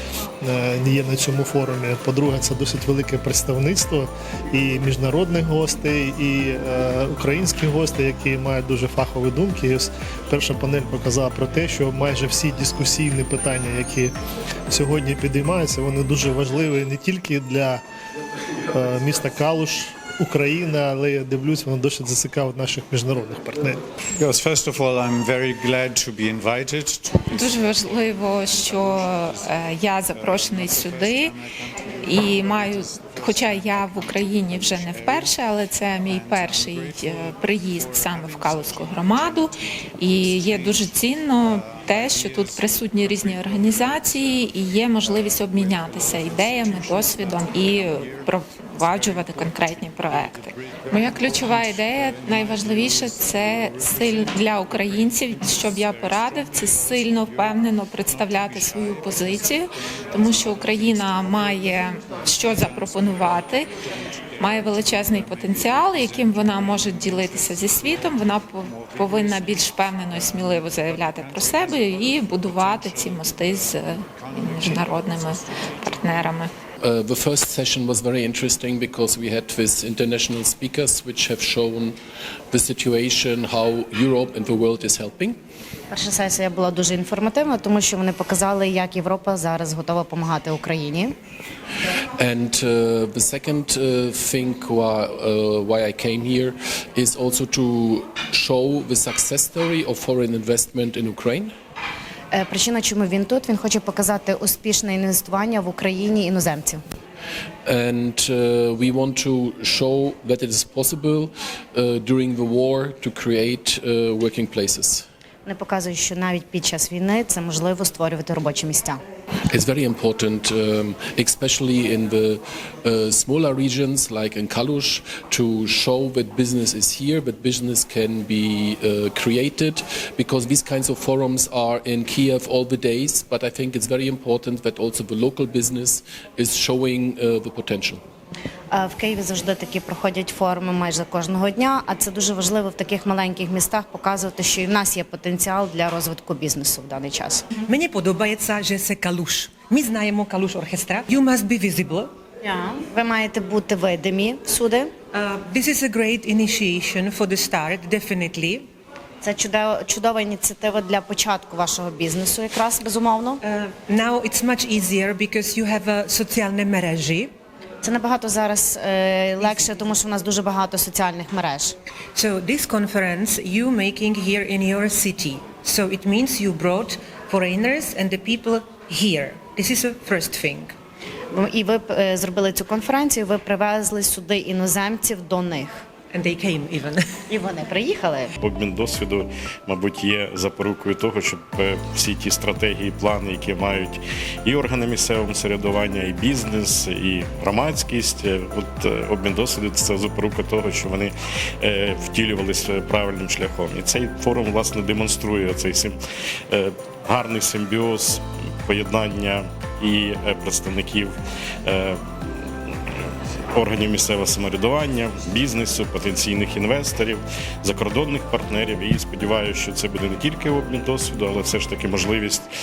е, є на цьому форумі. По-друге, це досить велике представництво і міжнародних гостей, і е, українських гостей, які мають дуже фахові думки. І перша панель показала про те, що майже всі дискусійні питання, які сьогодні підіймаються, вони дуже важливі не тільки для е, міста Калуш. України, але я дивлюсь, воно досить зацікавить наших міжнародних партнерів. Yes, first of all, I'm very glad to be invited. Дуже важливо, що е, я запрошений сюди і маю, хоча я в Україні вже не вперше, але це мій перший е, приїзд саме в Калузьку громаду. І є дуже цінно те, що тут присутні різні організації і є можливість обмінятися ідеями, досвідом і впроваджувати конкретні проекти. Моя ключова ідея найважливіше це силь для українців. Щоб я порадив, це сильно впевнено представляти свою позицію, тому що Україна має що запропонувати. Має величезний потенціал, яким вона може ділитися зі світом. Вона пов- повинна більш впевнено і сміливо заявляти про себе і будувати ці мости з міжнародними партнерами. Uh, the first session was very interesting because we had with international speakers which have shown the situation, how Europe and the world is helping. Перша сесія була дуже інформативна, тому що вони показали, як Європа зараз готова допомагати Україні. And uh, the second uh, thing why, uh, why I came here is also to show the success story of foreign investment in Ukraine. Е, Причина, чому він тут, він хоче показати успішне інвестування в Україні іноземців. And uh, we want to show that it is possible uh, during the war to create uh, working places. Не що навіть під час війни це можливо створювати робочі місця. It's very important, um, especially in the uh, smaller regions like in Kalush, to show that business is here, that business can be uh, created, because these kinds of forums are in Kiev all the days. But I think it's very important that also the local business is showing uh, the potential. Е, В Києві завжди такі проходять форуми майже кожного дня. А це дуже важливо в таких маленьких містах показувати, що і в нас є потенціал для розвитку бізнесу в даний час. Мені подобається, що це калуш. Ми знаємо калуш оркестра. You must be visible. Ви маєте бути видимі всюди. Uh, this is a great initiation for the start, definitely. Це чудова, чудова ініціатива для початку вашого бізнесу, якраз безумовно. Uh, now it's much easier because you have uh, соціальні мережі. Це набагато зараз е, легше, тому що в нас дуже багато соціальних мереж. So this conference you making here in your city. So it means you brought foreigners and the people here. This is the first thing. Ну, І ви е, зробили цю конференцію. Ви привезли сюди іноземців до них. And they came even. І вони приїхали. Обмін досвіду, мабуть, є запорукою того, щоб е, всі ті стратегії, плани, які мають і органи місцевого самоврядування, і бізнес, і громадськість. е, От е, обмін досвіду це запорука того, що вони е, втілювалися правильним шляхом. І цей форум власне демонструє цей сим- е, гарний симбіоз поєднання і е, представників. Органів місцевого самоврядування, бізнесу, потенційних інвесторів, закордонних партнерів. І сподіваюся, що це буде не тільки обмін досвіду, але все ж таки можливість